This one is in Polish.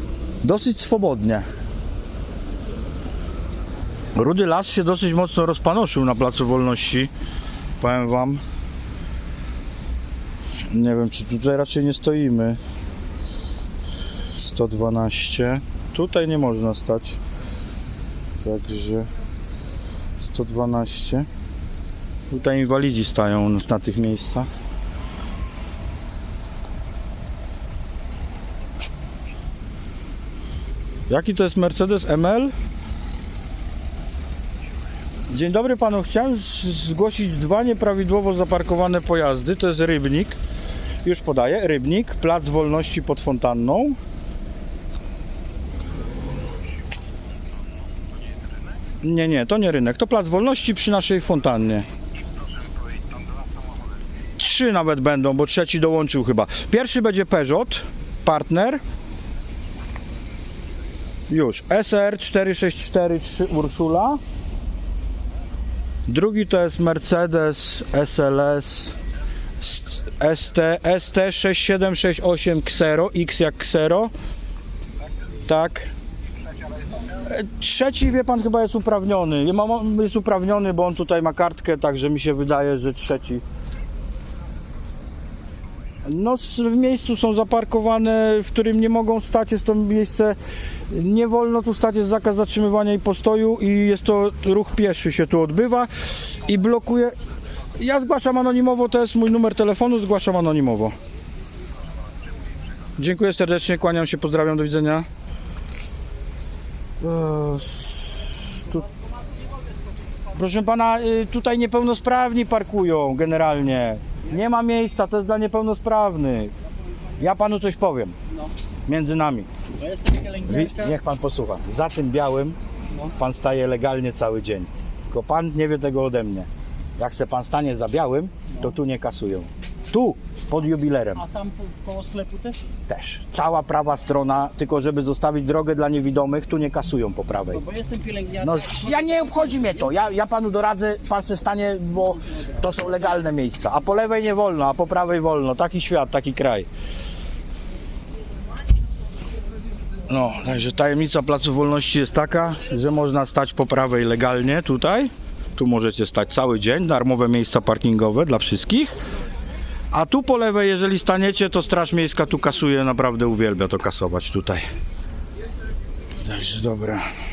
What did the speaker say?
dosyć swobodnie. Rudy Las się dosyć mocno rozpanoszył na Placu Wolności. Powiem wam. Nie wiem, czy tutaj raczej nie stoimy. 112. Tutaj nie można stać. Także 112. Tutaj inwalidzi stają na tych miejscach. Jaki to jest Mercedes ML? Dzień dobry panu. Chciałem zgłosić dwa nieprawidłowo zaparkowane pojazdy. To jest Rybnik. Już podaję. Rybnik, Plac Wolności pod Fontanną. Nie, nie, to nie rynek. To Plac Wolności przy naszej fontannie. Trzy nawet będą, bo trzeci dołączył chyba. Pierwszy będzie Peugeot, partner. Już. SR 4643 Urszula. Drugi to jest Mercedes SLS ST, ST6768 Xero, X jak Xero. Tak. Trzeci, wie pan, chyba jest uprawniony. Jest uprawniony, bo on tutaj ma kartkę, także mi się wydaje, że trzeci. No, w miejscu są zaparkowane, w którym nie mogą stać. Jest to miejsce, nie wolno tu stać, jest zakaz zatrzymywania i postoju i jest to ruch pieszy się tu odbywa i blokuje. Ja zgłaszam anonimowo, to jest mój numer telefonu, zgłaszam anonimowo. Dziękuję serdecznie, kłaniam się, pozdrawiam, do widzenia. Tu... Proszę pana, y, tutaj niepełnosprawni parkują generalnie. Nie ma miejsca, to jest dla niepełnosprawnych. Ja panu coś powiem. Między nami. Bo jestem Wi- pielęgniarka. Niech pan posłucha. Za tym białym No. pan staje legalnie cały dzień. Tylko pan nie wie tego ode mnie. Jak se pan stanie za białym, to tu nie kasują. Tu, pod jubilerem A tam po- koło sklepu też? też. Cała prawa strona, tylko żeby zostawić drogę dla niewidomych, tu nie kasują po prawej. No bo jestem pielęgniarką. No ja nie obchodzi mnie to. Ja, ja panu doradzę, pan se stanie, bo to są legalne miejsca. A po lewej nie wolno, a po prawej wolno. Taki świat, taki kraj. No, także tajemnica Placu Wolności jest taka, że można stać po prawej legalnie tutaj. Tu możecie stać cały dzień, darmowe miejsca parkingowe dla wszystkich. A tu po lewej, jeżeli staniecie, to Straż Miejska tu kasuje, naprawdę uwielbia to kasować tutaj. Także dobra,